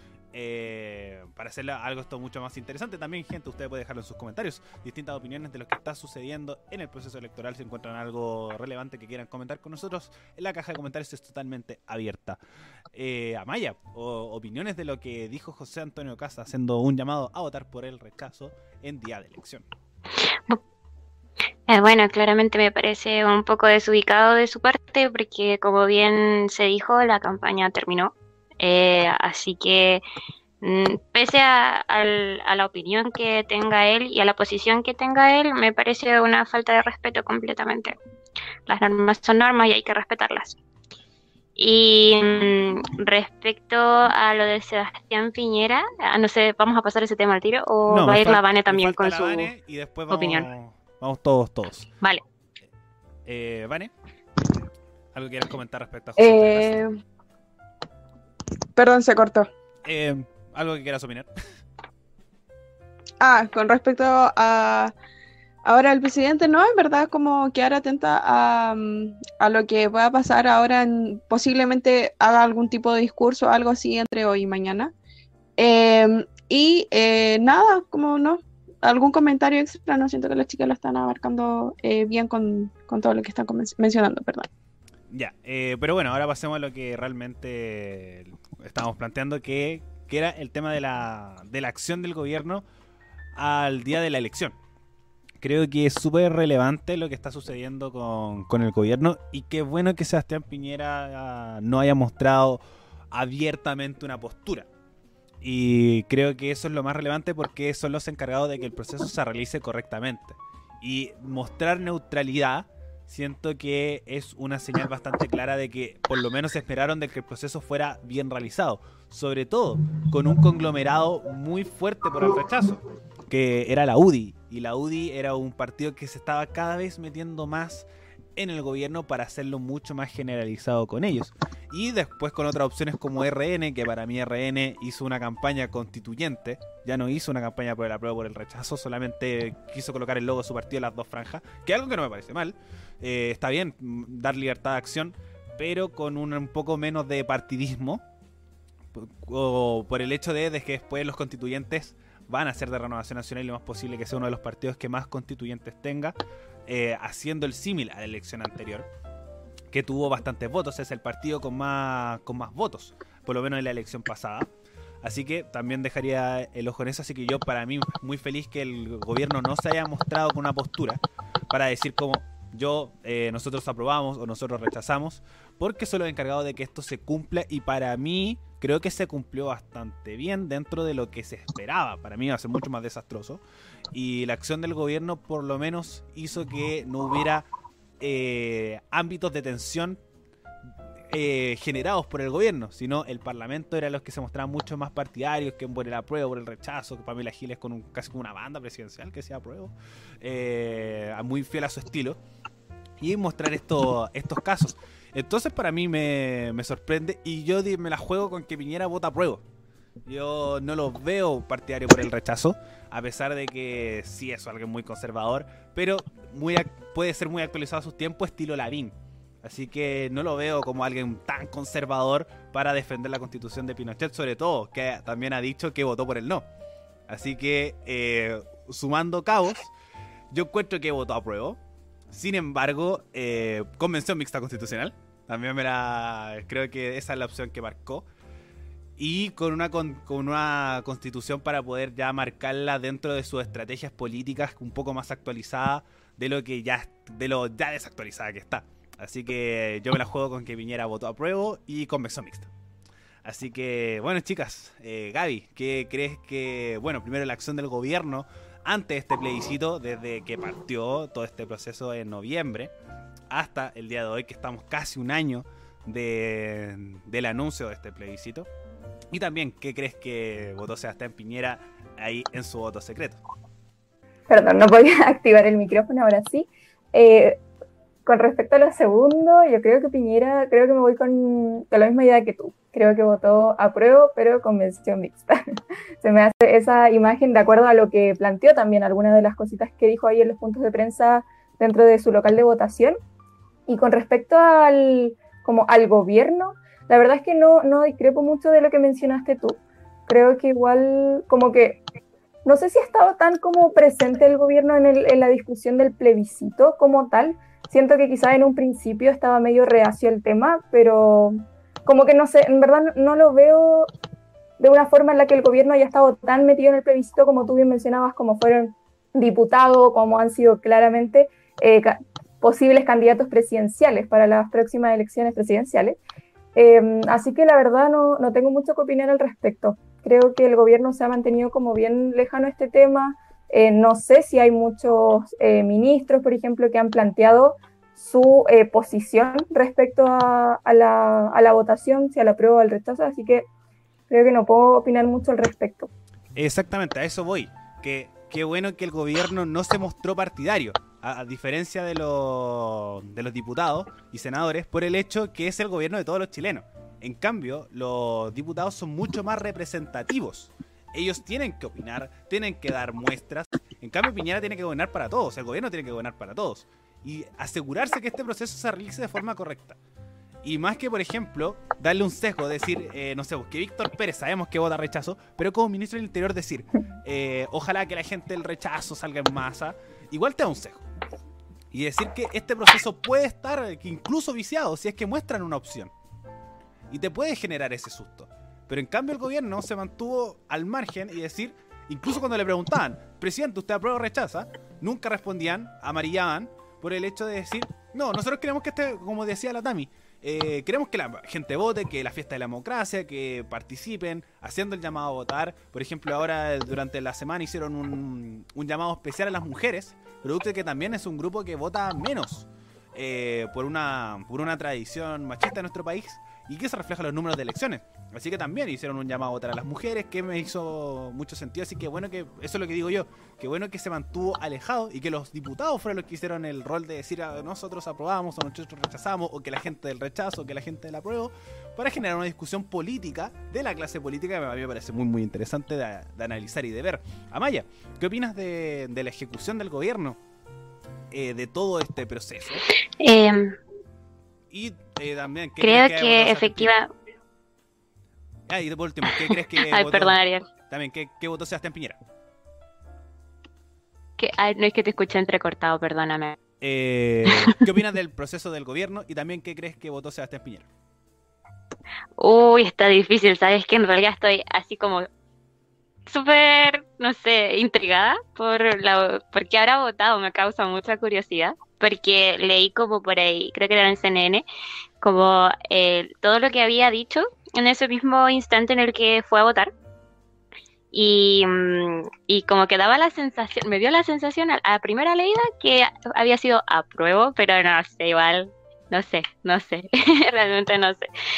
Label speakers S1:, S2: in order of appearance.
S1: Eh, para hacer algo esto mucho más interesante. También, gente, usted puede dejarlo en sus comentarios distintas opiniones de lo que está sucediendo en el proceso electoral. Si encuentran algo relevante que quieran comentar con nosotros, en la caja de comentarios es totalmente abierta. Eh, Amaya, opiniones de lo que dijo José Antonio Casa haciendo un llamado a votar por el rechazo en día de elección.
S2: Eh, bueno, claramente me parece un poco desubicado de su parte porque como bien se dijo, la campaña terminó eh, así que Mm, pese a, la opinión que tenga él y a la posición que tenga él, me parece una falta de respeto completamente. Las normas son normas y hay que respetarlas. Y mm, respecto a lo de Sebastián Piñera, ah, no sé, ¿vamos a pasar ese tema al tiro o va a ir la Vane también con su
S1: y después opinión? Vamos todos, todos.
S2: Vale.
S1: Eh, Vane, ¿algo quieres comentar respecto a
S3: José eh... Perdón, se cortó.
S1: Eh, ¿Algo que quieras opinar?
S3: Ah, con respecto a ahora el presidente, no, en verdad, como quedar atenta a, a lo que va a pasar ahora, posiblemente haga algún tipo de discurso, algo así entre hoy y mañana. Em, y eh, nada, como no, algún comentario extra, no siento que las chicas lo están abarcando eh, bien con, con, todo lo que están mencionando, perdón.
S1: Ya, eh, pero bueno, ahora pasemos a lo que realmente estamos planteando, que que era el tema de la, de la acción del gobierno al día de la elección. Creo que es súper relevante lo que está sucediendo con, el gobierno y qué bueno que Sebastián Piñera no haya mostrado abiertamente una postura. Y creo que eso es lo más relevante porque son los encargados de que el proceso se realice correctamente. Y mostrar neutralidad siento que es una señal bastante clara de que por lo menos esperaron de que el proceso fuera bien realizado, sobre todo con un conglomerado muy fuerte por el rechazo, que era la UDI, y la UDI era un partido que se estaba cada vez metiendo más en el gobierno para hacerlo mucho más generalizado con ellos. Y después con otras opciones como RN, que para mí RN hizo una campaña constituyente, ya no hizo una campaña por el apruebo por el rechazo, solamente quiso colocar el logo de su partido en las dos franjas, que es algo que no me parece mal. Eh, está bien mm, dar libertad de acción, pero con un, poco menos de partidismo, o por el hecho de, que después los constituyentes van a ser de Renovación Nacional y lo más posible que sea uno de los partidos que más constituyentes tenga, eh, haciendo el símil a la elección anterior, que tuvo bastantes votos, es el partido con más, con más votos, por lo menos en la elección pasada. Así que también dejaría el ojo en eso, así que yo para mí muy feliz que el gobierno no se haya mostrado con una postura para decir como yo, eh, nosotros aprobamos o nosotros rechazamos, porque soy los encargado de que esto se cumpla y para mí creo que se cumplió bastante bien dentro de lo que se esperaba. Para mí va a ser mucho más desastroso. Y la acción del gobierno por lo menos hizo que no hubiera eh, ámbitos de tensión eh, generados por el gobierno, sino el parlamento era los que se mostraban mucho más partidarios que por el apruebo, por el rechazo, que Pamela Giles con un, casi como una banda presidencial que sea apruebo, eh, muy fiel a su estilo, y mostrar esto, estos casos. Entonces para mí me, sorprende y yo me la juego con que Piñera vota apruebo. Yo no lo veo partidario por el rechazo, a pesar de que sí es alguien muy conservador, pero puede ser muy actualizado a sus tiempos, estilo Lavín Así que no lo veo como alguien tan conservador para defender la constitución de Pinochet, sobre todo, que también ha dicho que votó por el no. Así que, eh, sumando cabos, yo encuentro que votó a prueba. Sin embargo, eh, convención mixta constitucional. También me la. Creo que esa es la opción que marcó. Y con una, con, una constitución para poder ya marcarla dentro de sus estrategias políticas un poco más actualizada de lo que ya. de lo ya desactualizada que está. Así que yo me la juego con que Piñera votó a prueba y con beso mixto. Así que, bueno, chicas, eh, Gaby, ¿qué crees que, bueno, primero la acción del gobierno ante este plebiscito, desde que partió todo este proceso en noviembre hasta el día de hoy, que estamos casi un año del anuncio de este plebiscito? Y también, ¿qué crees que votó Sebastián Piñera ahí en su voto secreto?
S4: Perdón, no podía activar el micrófono, ahora sí. Eh, con respecto a lo segundo, yo creo que Piñera, creo que me voy con, la misma idea que tú. Creo que votó a prueba, pero con mención mixta. Se me hace esa imagen de acuerdo a lo que planteó también, algunas de las cositas que dijo ahí en los puntos de prensa dentro de su local de votación. Y con respecto al, como al gobierno, la verdad es que no, no discrepo mucho de lo que mencionaste tú. Creo que igual, como que no sé si ha estado tan como presente el gobierno en, el, en, la discusión del plebiscito como tal, Siento que quizás en un principio estaba medio reacio el tema, pero como que no sé, en verdad no lo veo de una forma en la que el gobierno haya estado tan metido en el plebiscito como tú bien mencionabas, como fueron diputados, como han sido claramente eh, posibles candidatos presidenciales para las próximas elecciones presidenciales. Em, así que la verdad no, no, tengo mucho que opinar al respecto. creo que el gobierno se ha mantenido como bien lejano este tema. Eh, no sé si hay muchos eh, ministros, por ejemplo, que han planteado su eh, posición respecto a, la, a, la, votación, si a la prueba o al rechazo, así que creo que no puedo opinar mucho al respecto.
S1: Exactamente, a eso voy. Que qué bueno que el gobierno no se mostró partidario, a, diferencia de, de los diputados y senadores, por el hecho que es el gobierno de todos los chilenos. En cambio, los diputados son mucho más representativos. Ellos tienen que opinar, tienen que dar muestras. En cambio, Piñera tiene que gobernar para todos, el gobierno tiene que gobernar para todos. Y asegurarse que este proceso se realice de forma correcta. Y más que, por ejemplo, darle un sesgo, decir, eh, no sé, que Víctor Pérez sabemos que vota rechazo, pero como ministro del Interior decir, eh, ojalá que la gente del rechazo salga en masa, igual te da un sesgo. Y decir que este proceso puede estar incluso viciado si es que muestran una opción. Y te puede generar ese susto. Pero en cambio el gobierno se mantuvo al margen y decir, incluso cuando le preguntaban, presidente, ¿usted aprueba o rechaza? Nunca respondían, amarillaban por el hecho de decir, no, nosotros queremos que esté, como decía la Tami, eh, queremos que la gente vote, que la fiesta de la democracia, que participen, haciendo el llamado a votar. Por ejemplo, ahora durante la semana hicieron un, un llamado especial a las mujeres, producto de que también es un grupo que vota menos eh, por, una, por una tradición machista en nuestro país y que se refleja en los números de elecciones. Así que también hicieron un llamado a las mujeres que me hizo mucho sentido. Así que bueno que, eso es lo que digo yo, que bueno que se mantuvo alejado y que los diputados fueron los que hicieron el rol de decir a nosotros aprobamos o nosotros rechazamos o que la gente del rechazo o que la gente del apruebo para generar una discusión política de la clase política que a mí me parece muy muy interesante de, analizar y de ver. Amaya, ¿qué opinas de, la ejecución del gobierno eh, de todo este proceso?
S2: Eh,
S1: y eh, también,
S2: creo que, efectivamente.
S1: Ah, y por último, ¿qué crees que.
S2: Ay, perdón, Ariel.
S1: También, ¿qué, qué votó Sebastián Piñera?
S2: Que, no es que te escuché entrecortado, perdóname.
S1: Eh, ¿Qué opinas del proceso del gobierno y también qué crees que votó Sebastián Piñera?
S2: Uy, está difícil, ¿sabes? Que en realidad estoy así como súper, no sé, intrigada por la, por qué habrá votado, me causa mucha curiosidad porque leí como por ahí, creo que era en CNN, como eh, todo lo que había dicho en ese mismo instante en el que fue a votar. Y, mm, y como que daba la sensación, me dio la sensación a, la primera leída que había sido apruebo, pero no sé, igual, no sé, no sé, realmente no sé.